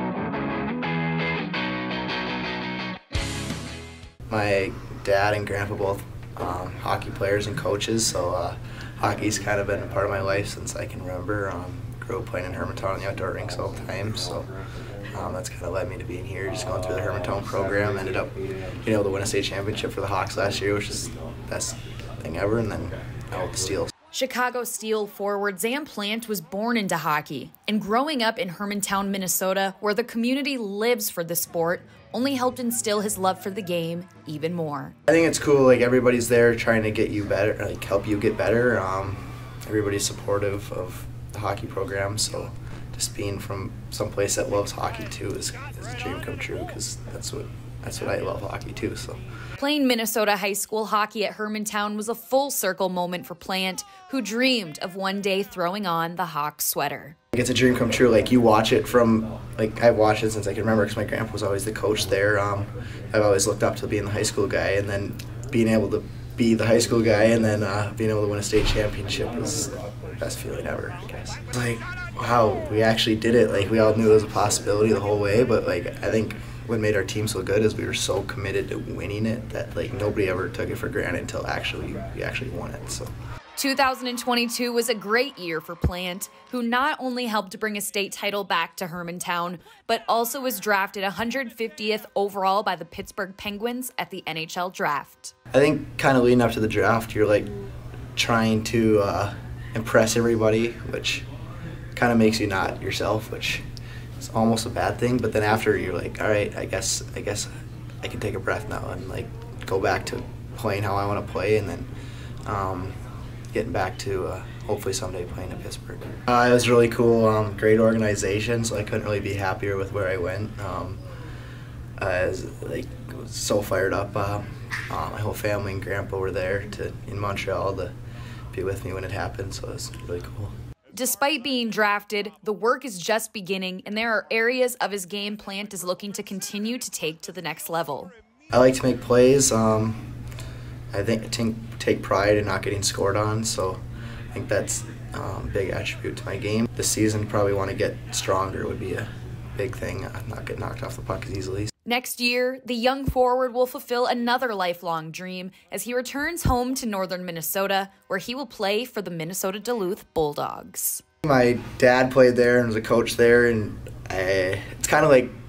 My dad and grandpa both um, hockey players and coaches, so uh, hockey's kind of been a part of my life since I can remember. Um, grew up playing in Hermantown in the outdoor rinks all the time, so um, that's kind of led me to being here. Just going through the Hermantown program, ended up being able to win a state championship for the Hawks last year, which is the best thing ever, and then now with the Steels. Chicago Steel forward Zam Plante was born into hockey, and growing up in Hermantown, Minnesota, where the community lives for the sport, only helped instill his love for the game even more. I think it's cool. Like everybody's there trying to get you better, like help you get better. Um, everybody's supportive of hockey program, so just being from someplace that loves hockey too is, is a dream come true because that's what that's what I love hockey too. So playing Minnesota high school hockey at Hermantown was a full circle moment for Plante, who dreamed of one day throwing on the Hawk sweater. It's a dream come true. Like you watch it from like I've watched it since I can remember because my grandpa was always the coach there. Um, I've always looked up to being the high school guy, and then being able to be the high school guy, and then uh, being able to win a state championship was the best feeling ever. I guess. Like wow, we actually did it. Like we all knew it was a possibility the whole way, but like I think what made our team so good is we were so committed to winning it that like nobody ever took it for granted until actually we actually won it. So. 2022 was a great year for Plante, who not only helped to bring a state title back to Hermantown, but also was drafted 150th overall by the Pittsburgh Penguins at the NHL draft. I think kind of leading up to the draft, you're like trying to uh, impress everybody, which kind of makes you not yourself, which is almost a bad thing. But then after, you're like, all right, I guess I guess I can take a breath now and like go back to playing how I want to play, and then. Um, getting back to uh, hopefully someday playing in Pittsburgh. Uh, it was really cool, um, great organization, so I couldn't really be happier with where I went. Um, I was like so fired up. Uh, uh, my whole family and grandpa were there to in Montreal to be with me when it happened, so it was really cool. Despite being drafted, the work is just beginning, and there are areas of his game Plante is looking to continue to take to the next level. I like to make plays. Um, I think take, take pride in not getting scored on, so I think that's um, big attribute to my game. This season, probably want to get stronger would be a big thing. Uh, not get knocked off the puck as easily. Next year, the young forward will fulfill another lifelong dream as he returns home to northern Minnesota, where he will play for the Minnesota Duluth Bulldogs. My dad played there and was a coach there, and I, it's kind of like